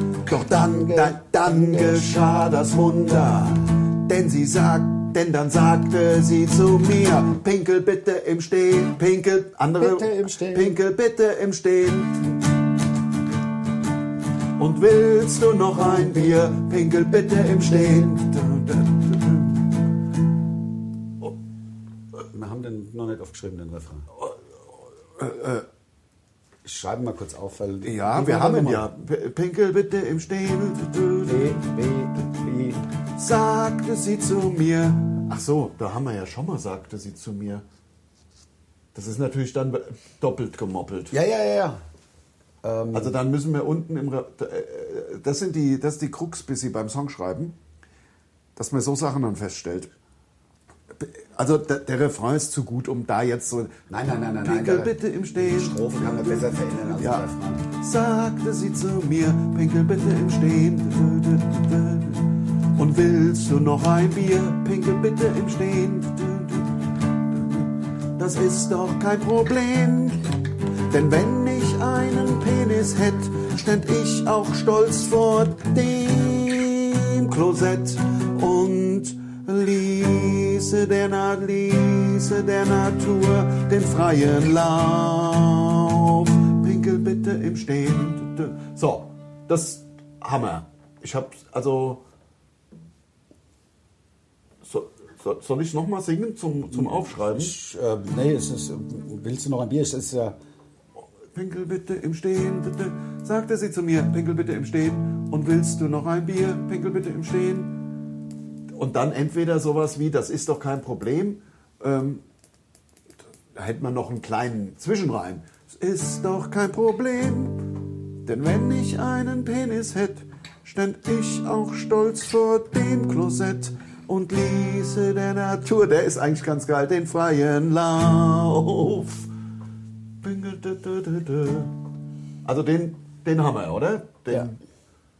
Doch dann, da, dann geschah das Wunder. Denn sie sagt, denn dann sagte sie zu mir, Pinkel bitte im Stehen, Pinkel, andere, Bitte im Stehen. Pinkel bitte im Stehen. Und willst du noch ein Bier? Pinkel bitte im Stehen. Wir haben den noch nicht aufgeschrieben, den Refrain. Äh, Ich schreibe mal kurz auf, weil... Ja, wir haben ihn ja. P- Pinkel bitte im Stehen. B, B, B. Sagte sie zu mir. Ach so, da haben wir ja schon mal, sagte sie zu mir. Das ist natürlich dann doppelt gemoppelt. Ja, ja, ja, ja. Also dann müssen wir unten im. Re äh, das, sind die, das ist die Krux, bis sie beim Songschreiben, dass man so Sachen dann feststellt. Also der, der Refrain ist zu gut, um da jetzt so. Nein, nein, nein, nein, nein. Pinkel da- bitte im Stehen. Die Strophe kann man besser verändern als Ja. den Refrain. Sagte sie zu mir, Pinkel bitte im Stehen. Dü, dü, dü, dü. Und willst du noch ein Bier? Pinkel bitte im Stehen. Dü, dü, dü. Das ist doch kein Problem. Denn wenn ich einen Penis hätte, ständ ich auch stolz vor dem Klosett und ließe der, Na ließe der Natur den freien Lauf. Pinkel bitte im Stehen. So, das Hammer. Ich hab, also. So, so, soll ich nochmal singen zum, zum Aufschreiben? Ich, äh, nee, es ist, willst du noch ein Bier? Es ist ja... Pinkel bitte im Stehen, bitte, sagte sie zu mir, Pinkel bitte im Stehen. Und willst du noch ein Bier? Pinkel bitte im Stehen. Und dann entweder sowas wie, das ist doch kein Problem. Ähm, da hätte man noch einen kleinen Zwischenreim. Es ist doch kein Problem, denn wenn ich einen Penis hätte, stand ich auch stolz vor dem Klosett und ließe der Natur, der ist eigentlich ganz geil, den freien Lauf. Also den, den haben wir, oder? Den, Ja. ähm,